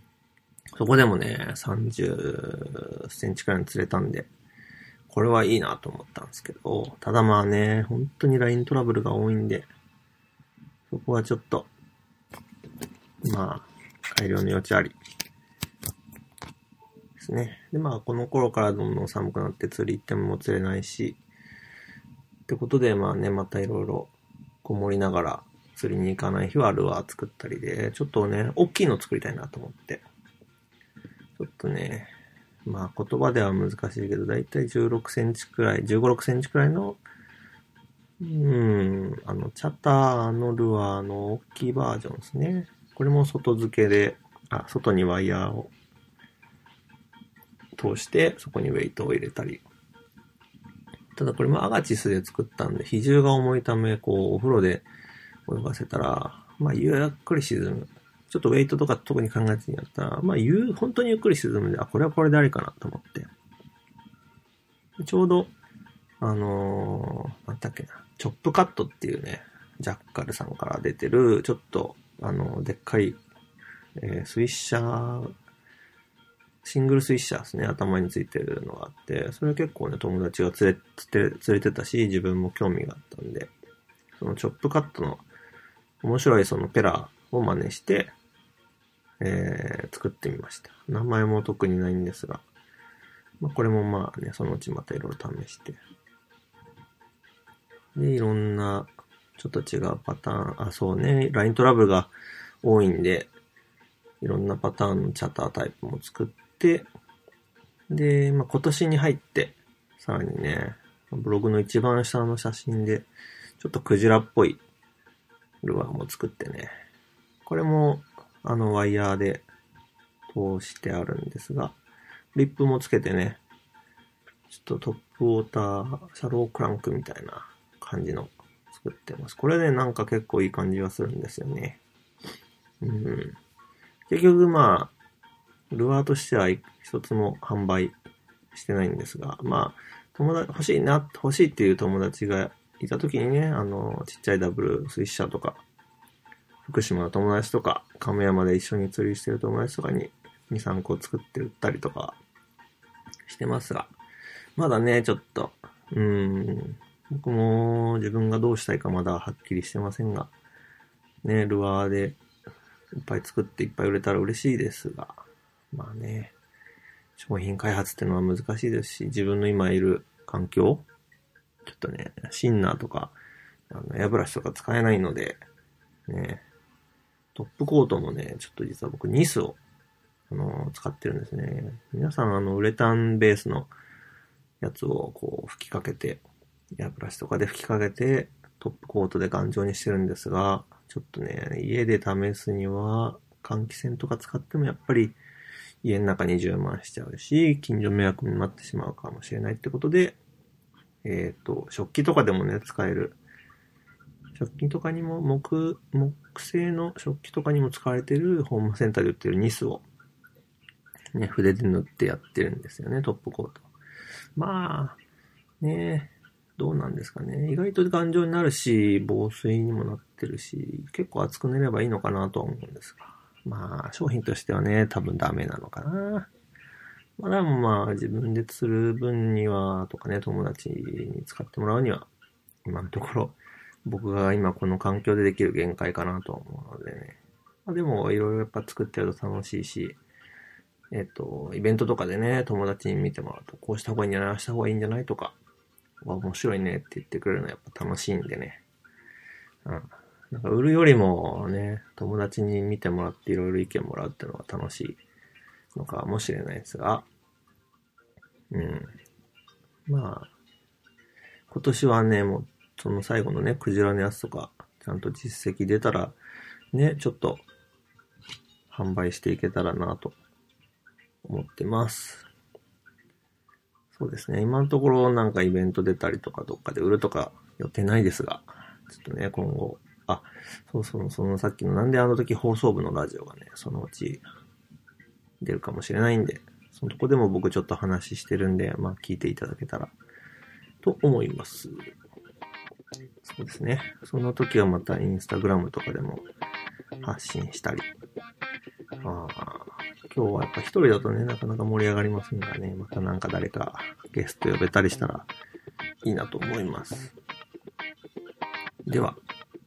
そこでもね、30センチくらい釣れたんで、これはいいなと思ったんですけど、ただまあね、本当に LINE トラブルが多いんで、そこはちょっと、まあ、改良の余地あり。ですね。で、まあ、この頃からどんどん寒くなって釣り行っても釣れないし、ってことで、まあね、またいろいろこもりながら釣りに行かない日はルアー作ったりで、ちょっとね、大きいの作りたいなと思って。ちょっとね、まあ言葉では難しいけど、だいたい16センチくらい、15、6センチくらいの、うん、あの、チャターのルアーの大きいバージョンですね。これも外付けで、あ、外にワイヤーを通して、そこにウェイトを入れたり。ただこれもアガチスで作ったんで、比重が重いため、こう、お風呂で泳がせたら、まあ、ゆっくり沈む。ちょっとウェイトとか特に考えずにやったら、まあ、ゆ本当にゆっくり沈むんで、あ、これはこれでありかなと思って。ちょうど、あのー、なんだっけな、チョップカットっていうね、ジャッカルさんから出てる、ちょっと、あの、でっかい、えー、スイッシ、ングルスイッシャーですね、頭についてるのがあって、それは結構ね、友達が連れ連れてたし、自分も興味があったんで、そのチョップカットの面白いそのペラを真似して、えー、作ってみました。名前も特にないんですが、まあ、これもまあね、そのうちまたいろいろ試して。で、いろんな、ちょっと違うパターン、あ、そうね、LINE トラブルが多いんで、いろんなパターンのチャタータイプも作っ、で、まあ、今年に入って、さらにね、ブログの一番下の写真で、ちょっとクジラっぽいルアーも作ってね。これも、あの、ワイヤーで通してあるんですが、リップもつけてね、ちょっとトップウォーター、シャロークランクみたいな感じの作ってます。これね、なんか結構いい感じはするんですよね。うん。結局まあ、ルアーとしては一つも販売してないんですが、まあ、友達、欲しいな、欲しいっていう友達がいた時にね、あの、ちっちゃいダブルスイッシャーとか、福島の友達とか、亀山で一緒に釣りしてる友達とかに2、3個作って売ったりとかしてますが、まだね、ちょっと、うん、僕も自分がどうしたいかまだはっきりしてませんが、ね、ルアーでいっぱい作っていっぱい売れたら嬉しいですが、まあね、商品開発っていうのは難しいですし、自分の今いる環境ちょっとね、シンナーとか、あの、エアブラシとか使えないので、ね、トップコートもね、ちょっと実は僕ニスを、あの、使ってるんですね。皆さん、あの、ウレタンベースのやつをこう吹きかけて、エアブラシとかで吹きかけて、トップコートで頑丈にしてるんですが、ちょっとね、家で試すには、換気扇とか使ってもやっぱり家の中に充満しちゃうし、近所迷惑になってしまうかもしれないってことで、えっ、ー、と、食器とかでもね、使える。食器とかにも、木、木製の食器とかにも使われてるホームセンターで売ってるニスを、ね、筆で塗ってやってるんですよね、トップコート。まあ、ねどうなんですかね。意外と頑丈になるし、防水にもなってるし、結構厚く塗ればいいのかなとは思うんですが。まあ、商品としてはね、多分ダメなのかな。まあでもまあ自分で釣る分にはとかね、友達に使ってもらうには、今のところ僕が今この環境でできる限界かなと思うのでね。まあでもいろいろやっぱ作ってると楽しいし、えっ、と、イベントとかでね、友達に見てもらうと、こうした方がいいんじゃないああした方がいいんじゃないとか、面白いねって言ってくれるのはやっぱ楽しいんでね。うん。なんか売るよりもね、友達に見てもらっていろいろ意見もらうっていうのが楽しいのかもしれないですが、うん。まあ、今年はね、もうその最後のね、クジラのやつとか、ちゃんと実績出たら、ね、ちょっと、販売していけたらなと思ってます。そうですね。今のところなんかイベント出たりとかどっかで売るとか予定ないですが、ちょっとね、今後、あ、そうそう、そのさっきのなんであの時放送部のラジオがね、そのうち出るかもしれないんで、そのとこでも僕ちょっと話してるんで、まあ聞いていただけたらと思います。そうですね。その時はまたインスタグラムとかでも発信したり。ああ、今日はやっぱ一人だとね、なかなか盛り上がりませんがね、またなんか誰かゲスト呼べたりしたらいいなと思います。では、